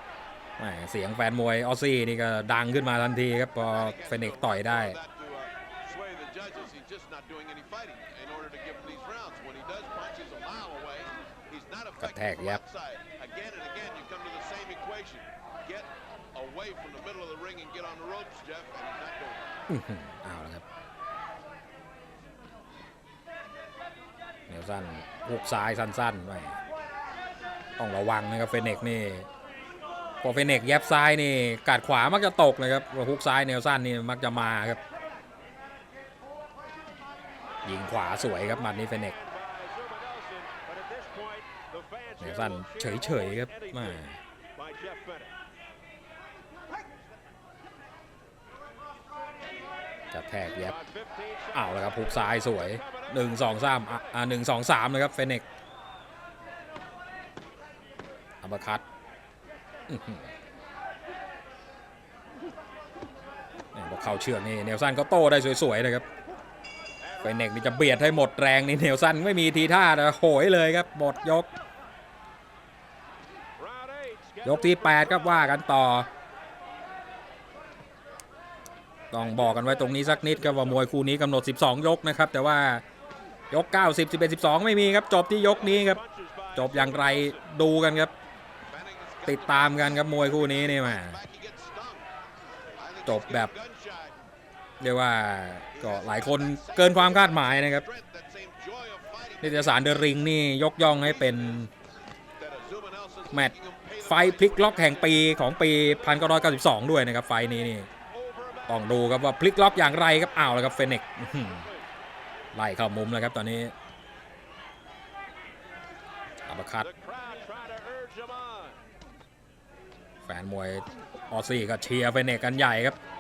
แหมเสียงแฟนมวยออสซี่นี่ก็ดังขึ้นมาทันทีครับพอเฟเน็กต่อยได้ That to uh, sway the judges. He's just not doing any fighting in order to give him these rounds. When he does punch, he's a mile away. He's not effective Attack, from yep. outside. Again and again, you come to the same equation. Get away from the middle of the ring and get on the ropes, Jeff. And he's not doing it. อื้อหือเอาละครับเนลสันฮุกซ้ายสั้นๆไป ต้องระวังนะครับเฟเน็กนี่พอเฟเน็กแยบซ้ายนี่กัดขวามักจะตกนะครับพอฮุกซ้ายเนลสันนี่มักจะมาครับยิงขวาสวยครับมัดนี้เฟเน็กเนลสันเฉยๆครับมาจะแทกแยบ On 15เอาแล้วครับฮุกซ้ายสวยหนึ่งสองสามอะอ่าหนึ่งสองสามนะครับเฟเน็ก อัปคัตเนี่ยพอเข้าเชือกนี่เนลสันก็โต้ได้สวยๆนะครับเฟเน็กนี่จะเบียดให้หมดแรงนี่เนลสันไม่มีทีท่านะโหยเลยครับหมดยก ยกที่ 8 ครับว่ากันต่อ ต้องบอกกันไว้ตรงนี้สักนิดครับว่ามวยคู่นี้กำหนด 12 ยกนะครับ แต่ว่ายก90 11 12 ไม่มีครับ จบที่ยกนี้ครับ จบอย่างไรดูกันครับ ติดตามกันครับมวยคู่นี้นี่มาจบแบบเรียกว่าก็หลายคนเกินความคาดหมายนะครับนิตยสารเดอะริงนี่ยกย่องให้เป็นแมตช์ไฟพลิกล็อกแห่งปีของปี 1992 ด้วยนะครับไฟนี้นี่ต้องดูครับว่าพลิกล็อกอย่างไรครับอ้าวแล้วครับเฟน็กไล่เข้ามุมแล้วครับตอนนี้อัปคัต แฟนมวยออสซี่ก็เชียร์เฟเน็กกันใหญ่ครับ